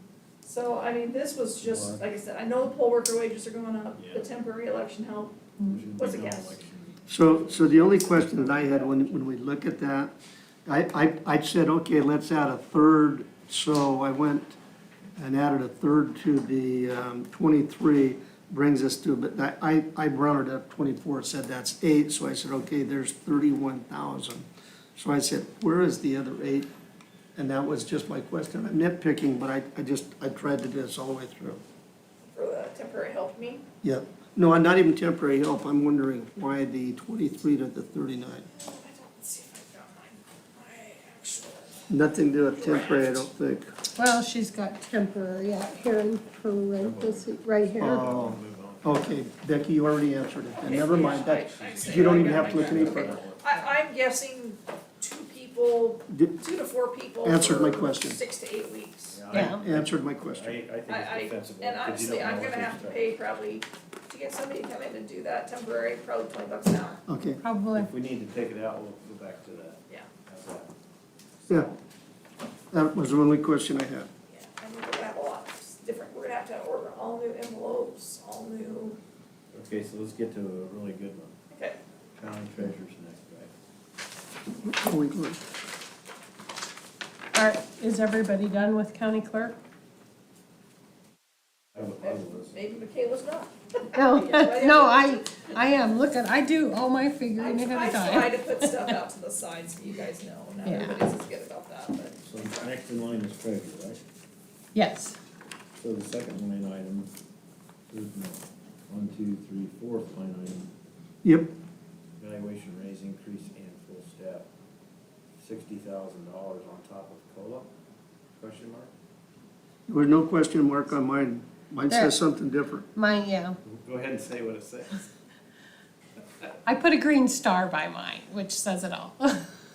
So, I mean, this was just, like I said, I know the poll worker wages are going up, the Yeah. temporary election help, Mm-hmm. What's What's a guess? so, so the only question that I had when, when we look at that, I, I, I said, okay, let's add a third, so I went and added a third to the um, twenty-three, brings us to, but I- I, I rounded up twenty-four, said that's eight, so I said, okay, there's thirty-one thousand. So I said, where is the other eight? And that was just my question, I'm nitpicking, but I, I just, I tried to do this all the way through. for the temporary help me. Yeah, no, I'm not even temporary help, I'm wondering why the twenty-three to the thirty-nine. I don't, let's see if I found mine, my actual. Nothing to do with temporary, I don't think. Well, she's got temporary out here in parentheses, right here. Oh, okay, Becky, you already answered it, then, never mind, that, I- I say you don't even I have to look any got it. further. I, I'm guessing two people, Did- two to four people. Answered my for question. Six to eight weeks. Yeah, Answered my I, I question. think it's I, I, defensible. and 'cause you honestly, don't know I'm what gonna to have to expect. pay probably, to get somebody to come in and do that temporary, probably twenty bucks an hour, Okay, probably. If we need to take it out, we'll go back to that. yeah. How's that? yeah, that was the only question I had. Yeah, and we're gonna have a lot of different, we're gonna have to order all new envelopes, all new, Okay, so let's get to a really good one. okay, County treasurer's next, right? Where are we going? All right, is everybody done with county clerk? I would, I would listen. maybe Michaela's not. No, no, I, I am, look at, I do all my figuring I ahead of try time. to put stuff out to the side so you guys know, not Yeah. everybody's as good about that, but. So next in line is treasurer, right? Yes, So the second line item, there's no, one, two, three, fourth line item, Yep, valuation raise increase and full staff, sixty thousand dollars on top of COLA, question mark? there was no question mark on mine, mine There. says something different. mine, yeah. Go ahead and say what it says. I put a green star by mine, which says it all.